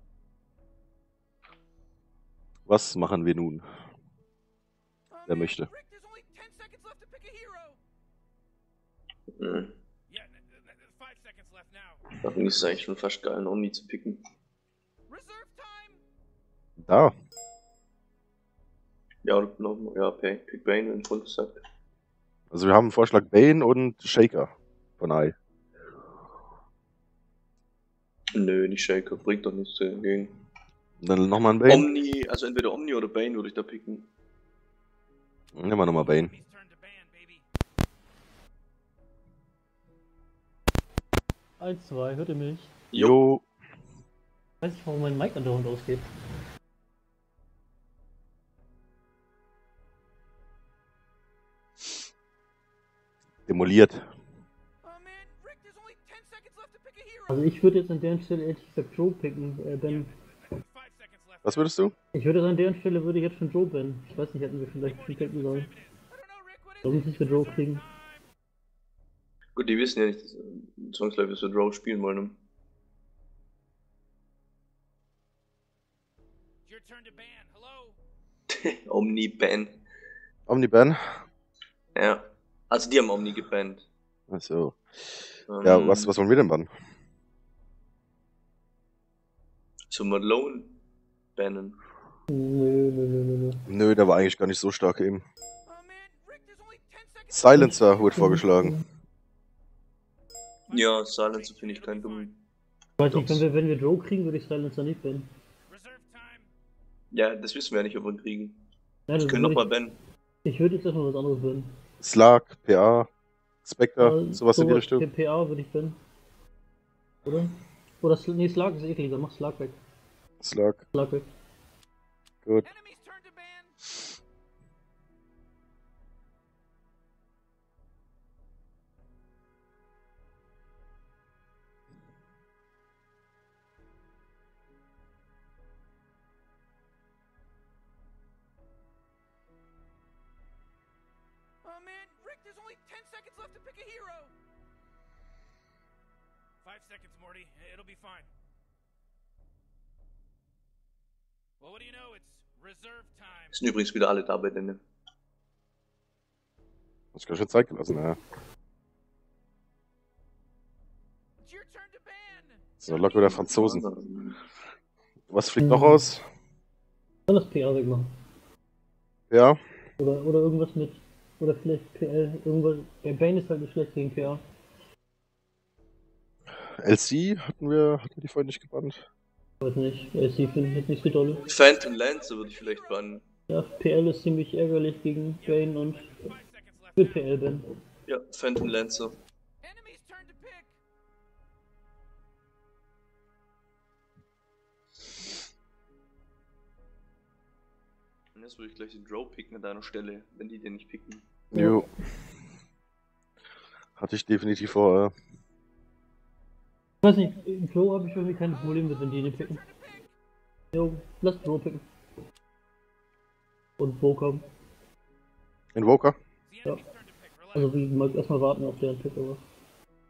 Was machen wir nun? Wer möchte? Rick, there's only 10 seconds left to pick a hero. Hm. Deswegen ist es eigentlich schon fast geil, einen Omni zu picken. Reserve time. Da. Ja, ja, Pay, Pick Bane, wenn Grund sagt. Also wir haben einen Vorschlag Bane und Shaker von Ei. Nö, nicht Shaker, bringt doch nichts dagegen. Und dann nochmal ein Bane. Omni, also entweder Omni oder Bane würde ich da picken. Nehmen wir nochmal Bane. 1, 2, hört ihr mich? Jo. Weiß nicht, warum mein Mic andauernd ausgeht. Hero. Also ich würde jetzt an der Stelle ehrlich gesagt Joe picken, äh, Ben. Was würdest du? Ich würde an der Stelle würde ich jetzt schon Joe Ben. Ich weiß nicht, hätten wir vielleicht schon picken sollen. It? nicht für Joe kriegen. Gut, die wissen ja nicht, dass äh, zwangsläufig, dass wir Draw spielen wollen. ne? It's your turn to ban. Hello? Omni Ban. Omni-Ban? Ja. Also die haben Omni gebannt. Achso. Ähm, Ja, was, was wollen wir denn bannen? So Malone bannen. Nö, nö, nö, nö, nö. Nö, der war eigentlich gar nicht so stark eben. Man, Rick, there's only 10 seconds Silencer wurde vorgeschlagen. Ja, Silencer finde ich keinen dummen. Ich weiß nicht, wenn wir, wenn wir Joe kriegen, würde ich Silencer nicht bannen. Ja, das wissen wir ja nicht, ob wir ihn kriegen. Ja, Wir das können noch würde mal bannen. ich, ich würde jetzt erstmal was anderes bannen. Slark, PA, Spectre, Äh, sowas in die Richtung. PPA würde ich bannen. Oder? Oder, Sl- nee, Slark ist ekliger, mach Slark weg. Slark, Slark weg. gut. Only 10 seconds left to pick a hero. Five seconds, Morty. It'll be fine. Well, what do you know? It's reserve time. Sind übrigens wieder alle da bei denen. Hast du ganz schön Zeit gelassen, ja. So, locker wieder Franzosen. Was fliegt noch aus? Dann das PA wegmachen. Ja, Oder, oder irgendwas mit. Oder vielleicht PL. Irgendwas. Der Bane ist halt nicht schlecht gegen PA. LC hatten wir, hatten wir die vorhin nicht gebannt. Weiß nicht. LC finde ich jetzt nicht so dolle. Phantom Lancer würde ich vielleicht bannen. Ja, PL ist ziemlich ärgerlich gegen Bane und will PL bannen. Ja, Phantom Lancer. Jetzt würde ich gleich den Draw picken an deiner Stelle, wenn die den nicht picken. Jo. Hatte ich definitiv vor. Äh, Ich weiß nicht, im Joe habe ich irgendwie kein Problem mit, wenn die den picken. Jo, lass Joe picken. Und kommen. Invoker? Relax. Also wie mal erstmal warten auf deren Pick, aber.